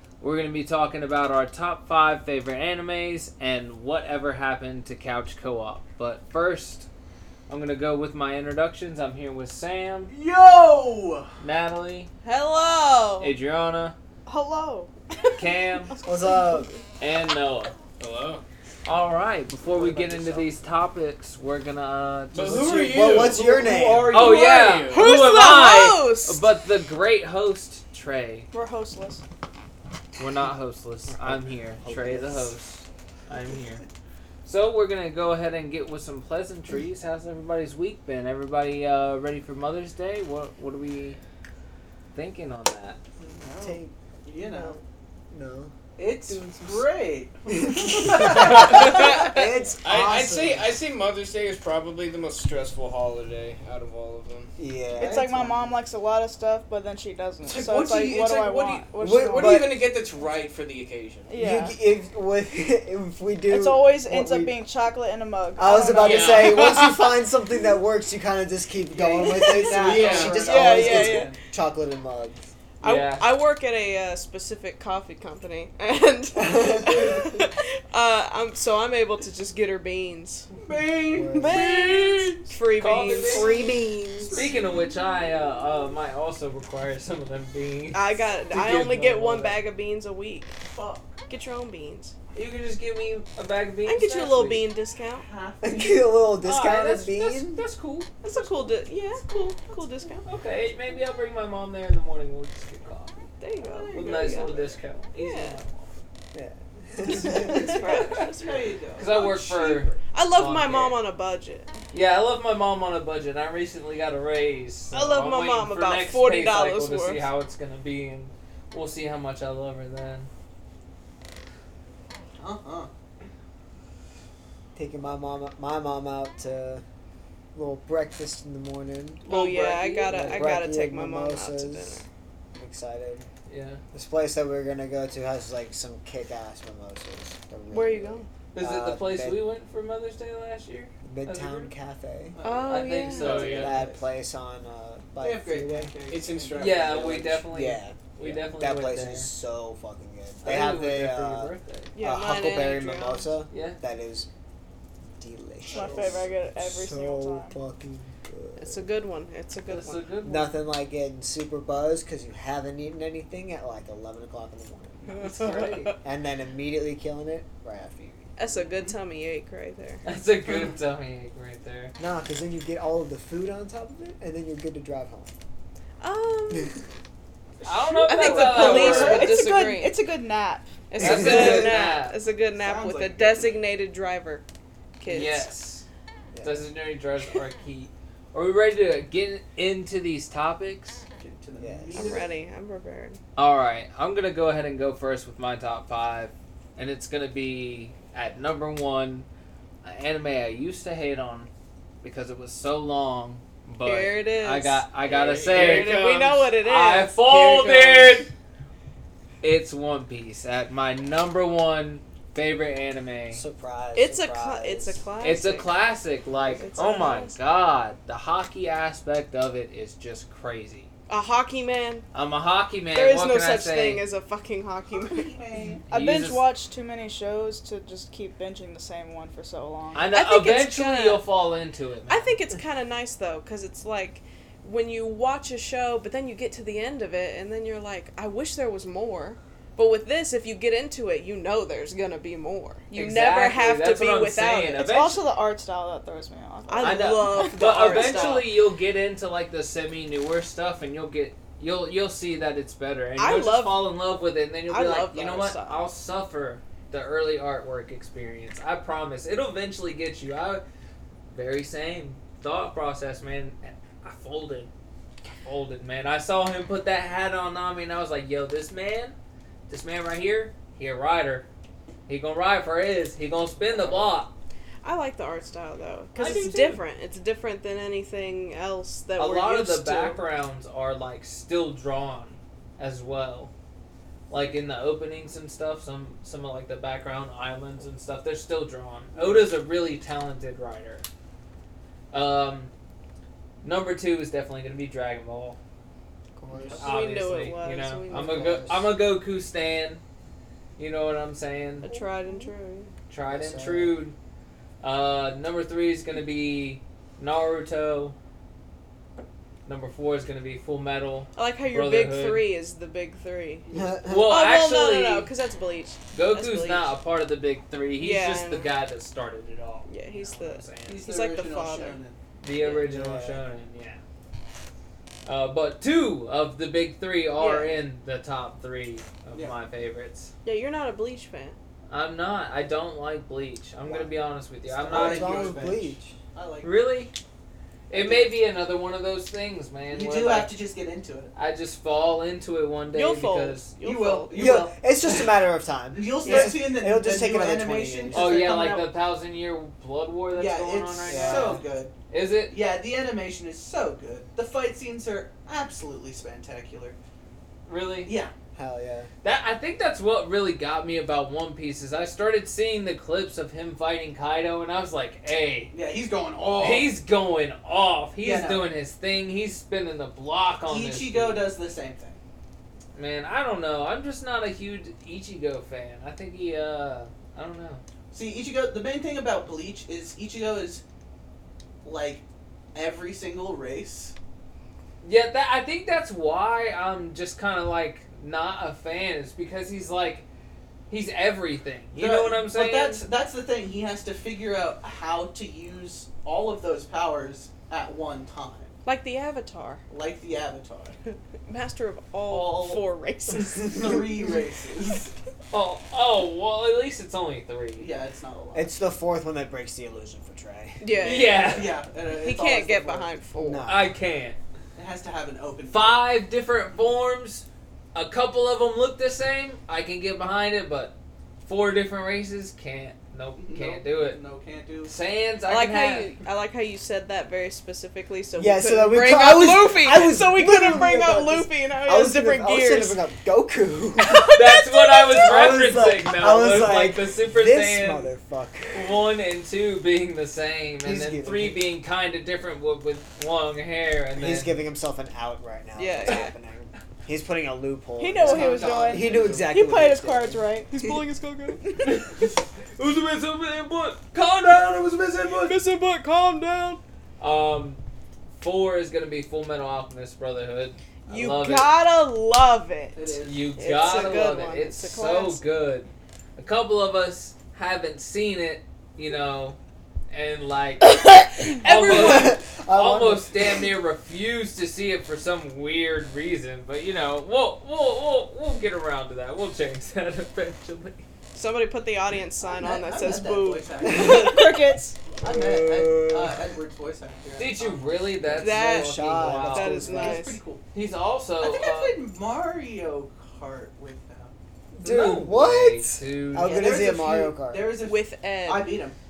We're going to be talking about our top five favorite animes and whatever happened to Couch Co op. But first, I'm going to go with my introductions. I'm here with Sam, Yo! Natalie, Hello. Adriana, Hello. Cam, What's up? and Noah. Hello. All right, before we get into these topics, we're going to. Uh, But just- who are you? Well, what's your Who- name? Who are you? Oh, Who are yeah. you? Who Who's am the I? host? But the great host, Trey. We're hostless. We're not hostless. I'm here. Trey, the Hopeless. host. I'm here. So we're gonna go ahead and get with some pleasantries. How's everybody's week been? Everybody uh, ready for Mother's Day? What What are we thinking on that? Tank. Oh, You know, No. it's great. it's awesome. I, I'd say I'd say Mother's Day is probably the most stressful holiday out of all of them. yeah. It's like my mom likes a lot of stuff, but then she doesn't. It's like, so what, it's do like, you, what it's do I like, what do you, want? what, do what I are you But- gonna get that's right for the occasion? want? Yeah. You, if, with- if we do. it's always what ends we- up being chocolate in a mug. I was don't about to Yeah. say, once you find something that works, you kind of just keep going with it. So Yeah. She just Yeah, always yeah, gets yeah. chocolate and mug. I, Yeah. I work at a uh, specific coffee company, and uh, I'm so I'm able to just get her beans, Bing, Bing. free Coffee beans. beans. free beans. Speaking of which, I uh, uh, might also require some of them beans. I got. To I give only them get all one that. bag of beans a week. Fuck. Get your own beans. You can just give me a bag of beans. I can get you a next little week. bean discount. Get a little Oh, Alright, discount that's- of that's- bean. That's cool. That's a cool. Di- yeah, cool. Cool discount. Okay, maybe I'll bring my mom there in the morning. We'll just get coffee. There you go. With a There nice you go. little discount. Easy Yeah. enough. That's right. That's right. Because I work for. I love my Okay. mom on a budget. Yeah, I love my mom on a budget. I recently got a raise. so I love I'm my waiting mom for about next $40 pay cycle to see worth. how it's gonna be, and we'll see how much I love her then. Uh-huh. Taking my mom, my mom out to little breakfast in the morning. Oh Little yeah, I brekkie, gotta. little I gotta brekkie take and my mom out to dinner. mimosas. I'm excited. Yeah. This place that we are gonna go to has like some kick-ass mimosas. They're really Where are you good. going? Is it the Uh, place they- we went for Mother's Day last year? Midtown Cafe. Oh, I think yeah. so. Oh, yeah. yeah. That place on uh, by They the have great freeway. pancakes. It's in Stratford. Yeah, we Village. definitely. Yeah, We Yeah. definitely that went place there. is so fucking I good. They think have we went the there for your uh, birthday. Yeah, uh, mine and huckleberry Adrian's. mimosa Yeah. that is delicious. My favorite. I get it every so single time. fucking good. It's a good one. It's a good That's a one. good one. Nothing like getting super buzzed because you haven't eaten anything at like eleven o'clock in the morning, That's great. and then immediately killing it right after you. eat. That's a good tummy ache right there. That's a good tummy ache right there. Nah, because then you get all of the food on top of it, and then you're good to drive home. Um, I don't know if I that's think the how that uh, police works. would It's a good. disagree. It's a good nap. it's That's a good nap. It's a good nap Sounds with like a a good designated driver. Kids. Yes. Yeah. Designated drugs are key. Are we ready to get into these topics? Get to the Yes. meat. I'm ready. I'm prepared. All right, I'm gonna go ahead and go first with my top five, and it's gonna be at number one, an anime I used to hate on because it was so long, but Here it is. I got I gotta Here- say here it We know what it is. I Here it folded. comes. It's One Piece at my number one favorite anime. Surprise! it's a cla surprise. it's a classic. It's a classic. Like, It's a oh my classic. god, the hockey aspect of it is just crazy. A hockey man. I'm a hockey man. there is what no can I such say? thing as a fucking hockey man. I He binge uses- watch too many shows to just keep binging the same one for so long. I know. I think it's eventually, gonna- you'll fall into it. Man. I think it's kind of nice though, because it's like when you watch a show, but then you get to the end of it, and then you're like, I wish there was more. But with this, if you get into it, you know there's gonna be more. You never Exactly, have that's to be what I'm without saying. it. it's eventu- also the art style that throws me off. I know. love the But art style. eventually, you'll get into like the semi newer stuff, and you'll get you'll you'll see that it's better, and you'll I just love- fall in love with it, and then you'll be I like, love you know that what? style. I'll suffer the early artwork experience. I promise, it'll eventually get you. I very same thought process, man. I folded, I folded, man. I saw him put that hat on Nami, and I was like, yo, this man, this man right here, he a rider. He gonna ride for his. He gonna spin the block. I like the art style though, I because do, it's too. different. It's different than anything else that a we're lot of used the to. backgrounds are like still drawn as well like in the openings and stuff some some of like the background islands and stuff they're still drawn oda's a really talented writer um number two is definitely going to be dragon ball was. We knew Obviously, it was, You know, we knew I'm it a go- was. I'm a Goku stan. You know what I'm saying? A tried and true. Tried Yes, and sir. true. Uh, number three is gonna be Naruto. Number four is gonna be Full Metal. I like how your big Brotherhood. three is the big three. Well, oh, actually, well, no, no, no, because that's Bleach. Goku's that's Bleach. not a part of the big three. He's Yeah, just I the know. guy that started it all. Yeah, You he's know what the- I'm saying? He's like the original father. shonen. The original Yeah. Shonen, yeah. Uh, but two of the big three are Yeah. in the top three of Yeah. my favorites. Yeah, you're not a Bleach fan. I'm not. I don't like Bleach. I'm gonna be honest with you. I'm Why? not. What's wrong with Revenge. Bleach? I like. Really? It may be another one of those things, man. You where, do like, have to just get into it. I just fall into it one day You'll fold. because. You'll You will. fold. You Yo, will. It's just a matter of time. You'll Yeah. start seeing the. It'll just the take new another 20 animations. years. Oh that yeah, come like out. the thousand year blood war that's yeah, going it's on right now. yeah. so good. Is it? Yeah, the animation is so good. The fight scenes are absolutely spectacular. Really? Yeah, Hell yeah. That I think that's what really got me about One Piece is I started seeing the clips of him fighting Kaido and I was like, hey, yeah, he's going all. he's going off. He's Oh. Yeah, no. doing his thing. He's spinning the block on this. Ichigo dude." does the same thing. Man, I don't know. I'm just not a huge Ichigo fan. I think he, uh, I don't know. See, Ichigo. The main thing about Bleach is Ichigo is like every single race. Yeah, that I think that's why I'm just kind of like not a fan. Is because he's like, he's everything. You The- know what I'm saying? But that's that's the thing. He has to figure out how to use all of those powers at one time, Like the Avatar, like the Avatar. master of all, All- four races. Three races. oh, oh, well, at least it's only three. Yeah, it's not a lot. It's the fourth one that breaks the illusion for Trey. Yeah. Yeah. yeah, and it- He it's can't always get the first. behind four. No. I can't. It has to have an open five different forms. A couple of them look the same. I can get behind it, but four different races can't. Nope, can't Nope. do it. No, can't do. Sands, I, I like can how have. you I like how you said that very specifically so Yeah, we so couldn't that we bring cou- I up was- Luffy. I was so we couldn't literally bring up about to- Luffy and I was different gonna, gears. I was gonna bring up Goku. That's what I was I was referencing. like- though. I was was like, like, the Super this Saiyan motherfucker. one and two being the same, and He's then giving three it. being kind of different with, with long hair, and He's then giving himself an out right now. Yeah, It's yeah. happening. He's putting a loophole. He in knew his what he was contract. doing. He knew exactly. he what played was his cards doing. right. He's pulling his Goku. it was a missing input. Calm down. It was a missing input. Missing but calm down. Um, four is gonna be Full Metal Alchemist Brotherhood. I You love it. gotta love it. It is. You It's a gotta good love one. it. It's, It's a so classic. good. A couple of us haven't seen it, you know, and like almost, Everyone I wonder- almost damn near refused to see it for some weird reason. But you know, we'll we'll we'll, we'll get around to that. We'll change that eventually. Somebody put the audience sign I on met- that I says met boo. voice actor. Crickets. I met Ed, uh, Edward's voice actor. Did you really? That's That- so fucking Shot. wild. That is He's nice. pretty cool. He's also. I think uh, I played Mario Kart with him. Dude, no what? way, dude. How there good is was he a at Mario few- Kart? There was a With Ed. I beat him.